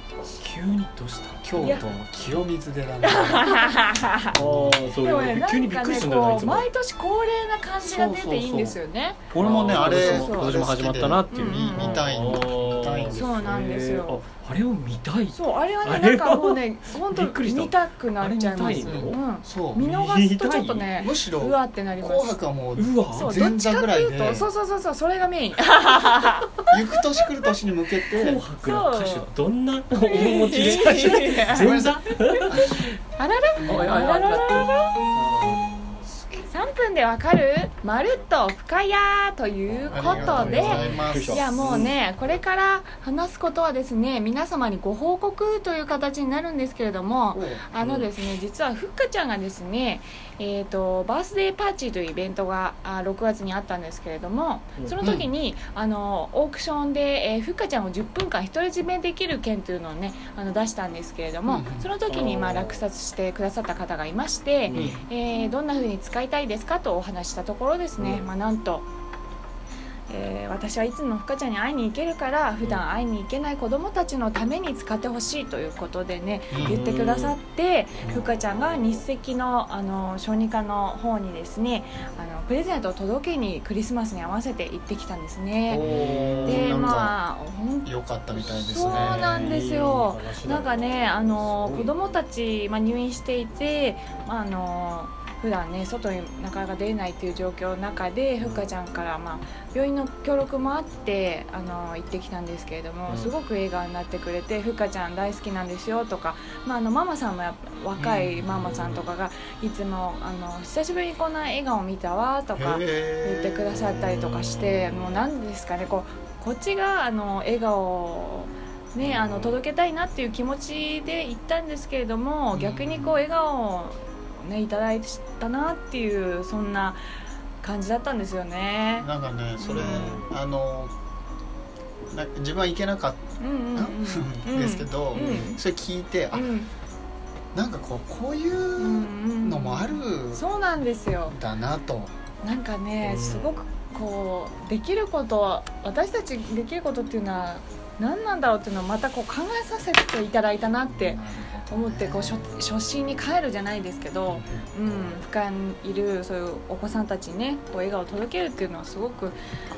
急にどうした？京都の清水寺のああそうでもね、急になんかびっくりね、するんだよねいこうつも。毎年恒例な感じが出ていいんですよね。俺もねあーあれそうそう今年も始まったなっていう見ん見たいの見たいんですそうなんですよへー。ああれを見たい。そう、あれはね、あなれんはかもうね、本当びっくりした見たくなっちゃいまあれす。見うたいのん、そ見う逃すとちょっとね、むしろうわってなります。紅白はもううわ。そう、どっ前ち座かぐとらいいうでと、そうそうそうそう、それがメイン。行く年来る年に向けて紅白の歌手はどんな面持ちで前座あらら、あららららら、すげえさ3分でわかる「まるっと深谷」というこりがとうごでざいますいやもうねこれから話すことはですね皆様にご報告という形になるんですけれどもあのですね実はふっかちゃんがですねえーとバースデーパーティーというイベントがあ6月にあったんですけれどもうんその時にあのオークションでえーふっかちゃんを10分間独り占めできる券というのをねあの出したんですけれどうもんその時にまああー落札してくださった方がいまして、うんえーどんな風に使いたいですかとお話ししたところですね、うんまあ、なんと、えー私はいつもふかちゃんに会いに行けるから普段会いに行けない子どもたちのために使ってほしいということでねうん言ってくださってうんふかちゃんが日赤のあの小児科の方にですねあのプレゼントを届けにクリスマスに合わせて行ってきたんですね。おーでなんかまあ本良かったみたいですねそうなんですよいい話だなんかね、あのすごい子供たち、まあ、入院していて、まあ、あの普段ね外になかなか出れないという状況の中でふっかちゃんから、まあ、病院の協力もあってあの行ってきたんですけれども、うんすごく笑顔になってくれてふっかちゃん大好きなんですよとか、まあ、あのママさんもやっぱ若いママさんとかがいつもあの久しぶりにこんな笑顔見たわとか言言ってくださったりとかしてもう何ですかねこうこっちがあの笑顔を、ね、あの届けたいなっていう気持ちで行ったんですけれども逆にこう笑顔を、ね、いただいたなっていうそんな感じだったんですよね。なんかねそれ、うあのな自分は行けなかっうんうんた、うんですけど、うんそれ聞いて、うあんなんかこうこういうんううんのもあるそうなんですよだなと、なんかね、うんすごくこうできること私たちできることっていうのは何なんだろうっていうのをまたこう考えさせていただいたなって思ってこう初初心に帰るじゃないですけど、うん、俯瞰にいるそういうお子さんたちにねこう笑顔を届けるっていうのはすごく